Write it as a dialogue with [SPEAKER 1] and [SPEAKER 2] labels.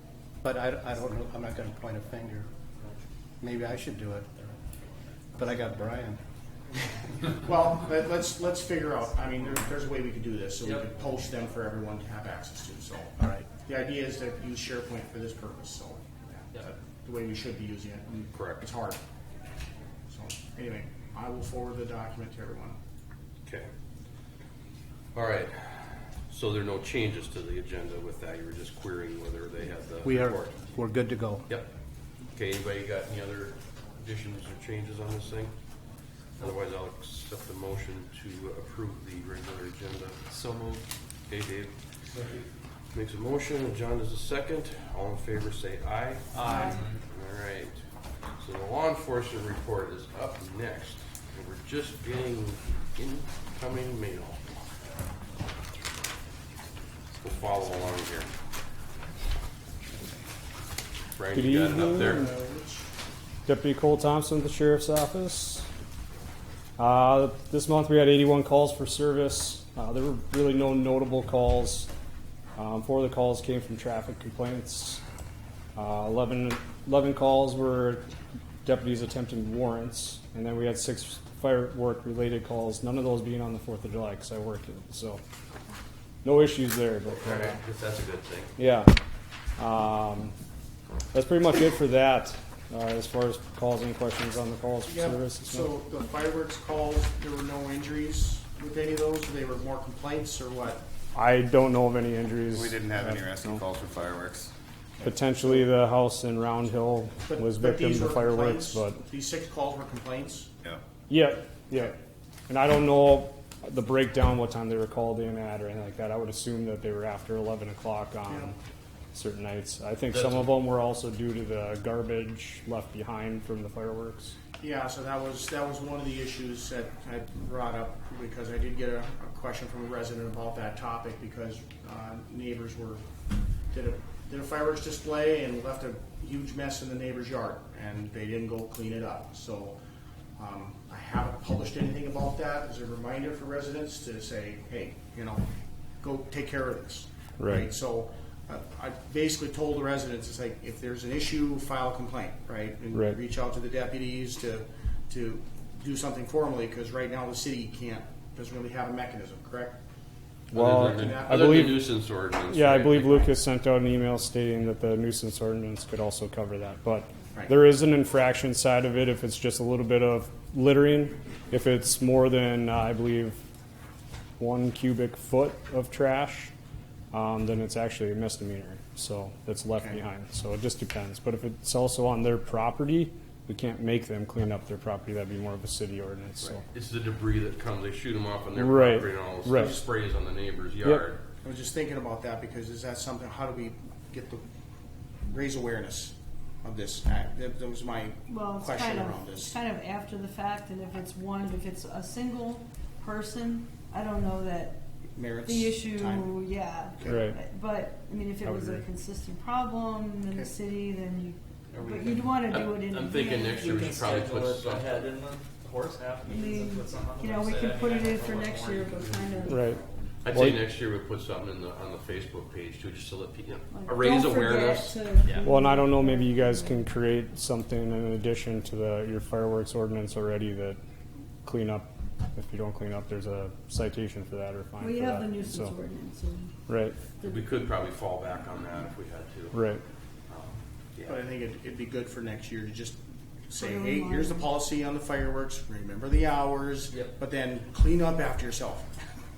[SPEAKER 1] But I, I don't know, I'm not gonna point a finger. Maybe I should do it. But I got Brian.
[SPEAKER 2] Well, let- let's, let's figure out, I mean, there's, there's a way we could do this, so we
[SPEAKER 3] Yep.
[SPEAKER 2] could post them for everyone to have access to, so.
[SPEAKER 1] All right.
[SPEAKER 2] The idea is to use SharePoint for this purpose, so.
[SPEAKER 3] Yep.
[SPEAKER 2] that- The way we should be using it. and
[SPEAKER 4] Correct.
[SPEAKER 2] It's hard. So, anyway, I will forward the document to everyone.
[SPEAKER 4] Okay. All right. So there are no changes to the agenda with that. You were just querying whether they had the.
[SPEAKER 1] We are,
[SPEAKER 4] report.
[SPEAKER 1] we're good to go.
[SPEAKER 4] Yep. Okay, anybody got any other additions or changes on this thing? Otherwise, I'll accept the motion to approve the regular agenda.
[SPEAKER 3] So moved.
[SPEAKER 4] Okay, Dave makes a motion, and John does a second. All in favor, say aye. Aye. All right. So the law enforcement report is up next, and we're just getting incoming mail. We'll follow along here. Brian,
[SPEAKER 5] Good
[SPEAKER 4] you got it up
[SPEAKER 5] evening.
[SPEAKER 4] there?
[SPEAKER 5] Deputy Cole Thompson with the Sheriff's Office. Uh, this month we had 81 calls for service. Uh, there were really no notable calls. Um, four of the calls came from traffic complaints. Uh, 11, 11 calls were deputies attempting warrants, and then we had six firework related calls, none of those being on the 4th of July because I worked it. So, no issues there. But,
[SPEAKER 4] All
[SPEAKER 5] uh,
[SPEAKER 4] right, I guess that's a good thing.
[SPEAKER 5] yeah. Um, that's pretty much it for that, uh, as far as calls and questions on the calls for
[SPEAKER 2] Yeah,
[SPEAKER 5] service. It's not-
[SPEAKER 2] so the fireworks calls, there were no injuries with any of those, they were more complaints or what?
[SPEAKER 5] I don't know of any injuries.
[SPEAKER 6] We didn't have any rescue
[SPEAKER 5] No.
[SPEAKER 6] calls for fireworks.
[SPEAKER 5] Potentially the house in Round Hill
[SPEAKER 2] But-
[SPEAKER 5] was
[SPEAKER 2] but
[SPEAKER 5] victim
[SPEAKER 2] these
[SPEAKER 5] to
[SPEAKER 2] were
[SPEAKER 5] fireworks, but,
[SPEAKER 2] complaints? These six calls were complaints?
[SPEAKER 6] Yeah.
[SPEAKER 5] yeah, yeah. And I don't know the breakdown, what time they were called in at or anything like that. I would assume that they were after eleven o'clock on certain nights. I think some of them were also due to the garbage left behind from the fireworks.
[SPEAKER 2] Yeah, so that was, that was one of the issues that I brought up, because I did get a, a question from a resident about that topic, because, uh, neighbors were, did a, did a fireworks display and left a huge mess in the neighbor's yard, and they didn't go clean it up, so, um, I haven't published anything about that, as a reminder for residents to say, hey, you know, go take care of this.
[SPEAKER 5] Right.
[SPEAKER 2] So, uh, I basically told the residents, it's like, if there's an issue, file a complaint, right? And
[SPEAKER 5] Right.
[SPEAKER 2] reach out to the deputies to, to do something formally, because right now the city can't, doesn't really have a mechanism, correct?
[SPEAKER 5] Well,
[SPEAKER 4] Other than the-
[SPEAKER 2] I
[SPEAKER 4] other than the
[SPEAKER 5] believe-
[SPEAKER 4] nuisance ordinance.
[SPEAKER 5] Yeah, I
[SPEAKER 4] right?
[SPEAKER 5] believe
[SPEAKER 4] Like-
[SPEAKER 5] Lucas sent out an email stating that the nuisance ordinance could also cover that, but
[SPEAKER 2] Right.
[SPEAKER 5] there is an infraction side of it if it's just a little bit of littering. If it's more than, uh, I believe, one cubic foot of trash, um, then it's actually a misdemeanor, so that's left
[SPEAKER 2] Okay.
[SPEAKER 5] behind. So it just depends, but if it's also on their property, we can't make them clean up their property, that'd be more of a city ordinance, so.
[SPEAKER 4] It's the debris that comes, they shoot them off on their
[SPEAKER 5] Right,
[SPEAKER 4] property and all this
[SPEAKER 5] right.
[SPEAKER 4] sprays on the neighbor's yard.
[SPEAKER 2] I was just thinking about that, because is that something, how do we get the, raise awareness of this? I- That that was my
[SPEAKER 7] Well, it's
[SPEAKER 2] question
[SPEAKER 7] kind
[SPEAKER 2] around
[SPEAKER 7] of, it's
[SPEAKER 2] this.
[SPEAKER 7] kind of after the fact, and if it's one, if it's a single person, I don't know that
[SPEAKER 2] Merits,
[SPEAKER 7] the issue,
[SPEAKER 2] time.
[SPEAKER 7] yeah.
[SPEAKER 5] Okay.
[SPEAKER 7] But, I mean, if it
[SPEAKER 5] I would
[SPEAKER 7] was a
[SPEAKER 5] agree.
[SPEAKER 7] consistent problem in
[SPEAKER 2] Okay.
[SPEAKER 7] the city, then you,
[SPEAKER 3] we
[SPEAKER 7] but
[SPEAKER 3] gonna-
[SPEAKER 7] you'd wanna do it
[SPEAKER 4] I'm
[SPEAKER 7] in.
[SPEAKER 4] I'm thinking next year we should probably put
[SPEAKER 3] it
[SPEAKER 4] some,
[SPEAKER 3] ahead in the horse half
[SPEAKER 7] I
[SPEAKER 3] meetings and
[SPEAKER 7] mean,
[SPEAKER 3] put something on the
[SPEAKER 7] you know, we
[SPEAKER 3] website.
[SPEAKER 7] could
[SPEAKER 3] I
[SPEAKER 7] put
[SPEAKER 3] mean,
[SPEAKER 7] it
[SPEAKER 3] I
[SPEAKER 7] in
[SPEAKER 3] don't
[SPEAKER 7] for
[SPEAKER 3] know what
[SPEAKER 7] next
[SPEAKER 3] more
[SPEAKER 7] year,
[SPEAKER 3] you can
[SPEAKER 7] but
[SPEAKER 3] do.
[SPEAKER 7] kind of.
[SPEAKER 5] Right,
[SPEAKER 4] I'd say next year we put something in the, on the Facebook page too, just to let people,
[SPEAKER 7] like,
[SPEAKER 4] raise
[SPEAKER 7] don't forget
[SPEAKER 4] awareness.
[SPEAKER 7] to-
[SPEAKER 3] Yeah.
[SPEAKER 5] Well, and I don't know, maybe you guys can create something in addition to the, your fireworks ordinance already that clean up, if you don't clean up, there's a citation for that or fine
[SPEAKER 7] Well, you
[SPEAKER 5] for
[SPEAKER 7] have the
[SPEAKER 5] that,
[SPEAKER 7] nuisance
[SPEAKER 5] so-
[SPEAKER 7] ordinance, and
[SPEAKER 5] Right,
[SPEAKER 4] We could probably fall back on that if we had to.
[SPEAKER 5] right,
[SPEAKER 2] But I think it'd, it'd be good for next year to just say,
[SPEAKER 7] Put a
[SPEAKER 2] hey, here's the
[SPEAKER 7] reminder.
[SPEAKER 2] policy on the fireworks, remember the hours,
[SPEAKER 3] Yep.
[SPEAKER 2] but then clean up after yourself.